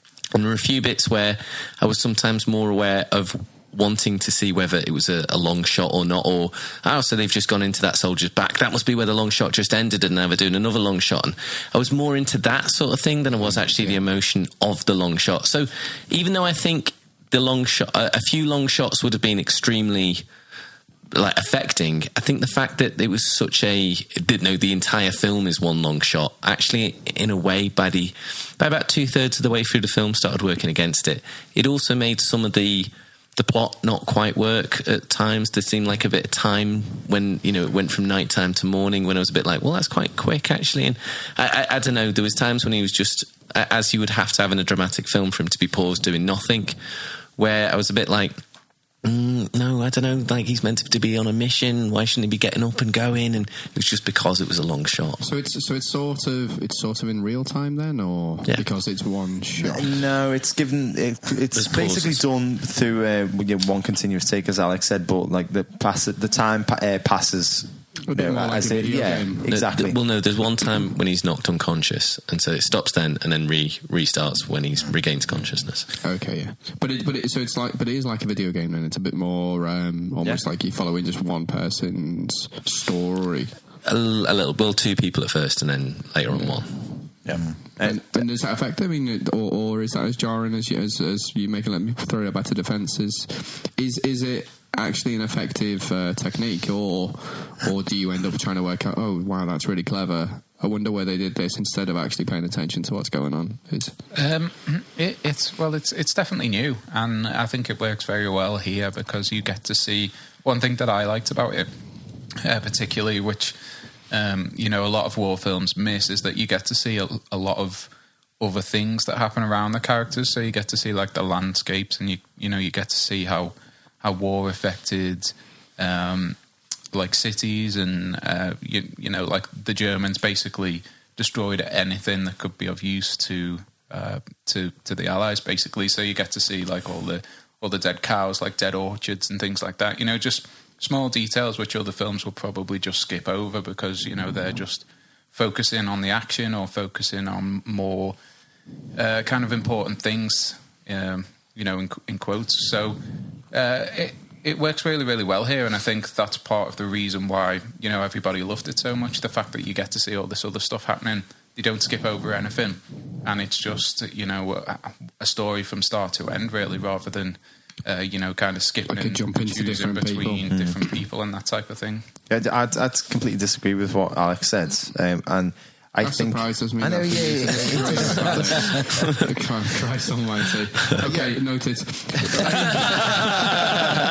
And there were a few bits where I was sometimes more aware of wanting to see whether it was a, a, long shot or not, or oh, so they've just gone into that soldier's back. That must be where the long shot just ended, and now they're doing another long shot. And I was more into that sort of thing than I was mm, actually the emotion of the long shot. So even though I think the long shot, a, a few long shots would have been extremely like affecting. I think the fact that it was such a didn't know the entire film is one long shot. Actually, in a way, by the by about two thirds of the way through the film, started working against it. It also made some of the the plot not quite work at times. There seemed like a bit of time when you know it went from nighttime to morning. When I was a bit like, well, that's quite quick actually. And I, I, I don't know. There was times when he was just as you would have to have in a dramatic film for him to be paused doing nothing. Where I was a bit like Mm, no, I don't know. Like he's meant to be on a mission. Why shouldn't he be getting up and going? And it was just because it was a long shot. So it's so it's sort of it's sort of in real time then, or yeah. because it's one shot. No, it's given. It, it's basically done through uh, one continuous take, as Alex said. But like the pass, the time uh, passes yeah, like say, yeah, game. exactly. well, no, there's one time when he's knocked unconscious, and so it stops then, and then re restarts when he regains consciousness. Okay, yeah, but it, but it, so it's like, but it is like a video game, and it's a bit more um, almost yeah. like you're following just one person's story. A, a, little, well, two people at first, and then later on one. Yeah. And, and, does that affect? I mean, or, or is that as jarring as you, as, as you make it? Let me throw it back to defence. Is is it actually an effective uh, technique, or or do you end up trying to work out? Oh, wow, that's really clever. I wonder where they did this instead of actually paying attention to what's going on. Um, it, it's well, it's it's definitely new, and I think it works very well here because you get to see one thing that I liked about it, uh, particularly which um, you know a lot of war films miss is that you get to see a, a lot of other things that happen around the characters. So you get to see like the landscapes, and you you know you get to see how how war affected um, like cities and uh, you, you, know like the Germans basically destroyed anything that could be of use to uh, to to the Allies basically. So you get to see like all the all the dead cows, like dead orchards and things like that. You know, just small details which other films will probably just skip over because you know they're just focusing on the action or focusing on more uh, kind of important things. Um, you know, in, in quotes. So uh, it it works really really well here, and I think that's part of the reason why you know everybody loved it so much. The fact that you get to see all this other stuff happening, you don't skip over anything, and it's just you know a, a story from start to end, really, rather than. Uh, you know, kind of skipping like and jump into between people. different people and that type of thing. Yeah, I'd, I'd completely disagree with what Alex said, um, and I that think surprises me. I know, yeah, yeah, yeah. Christ Almighty. Okay, noted.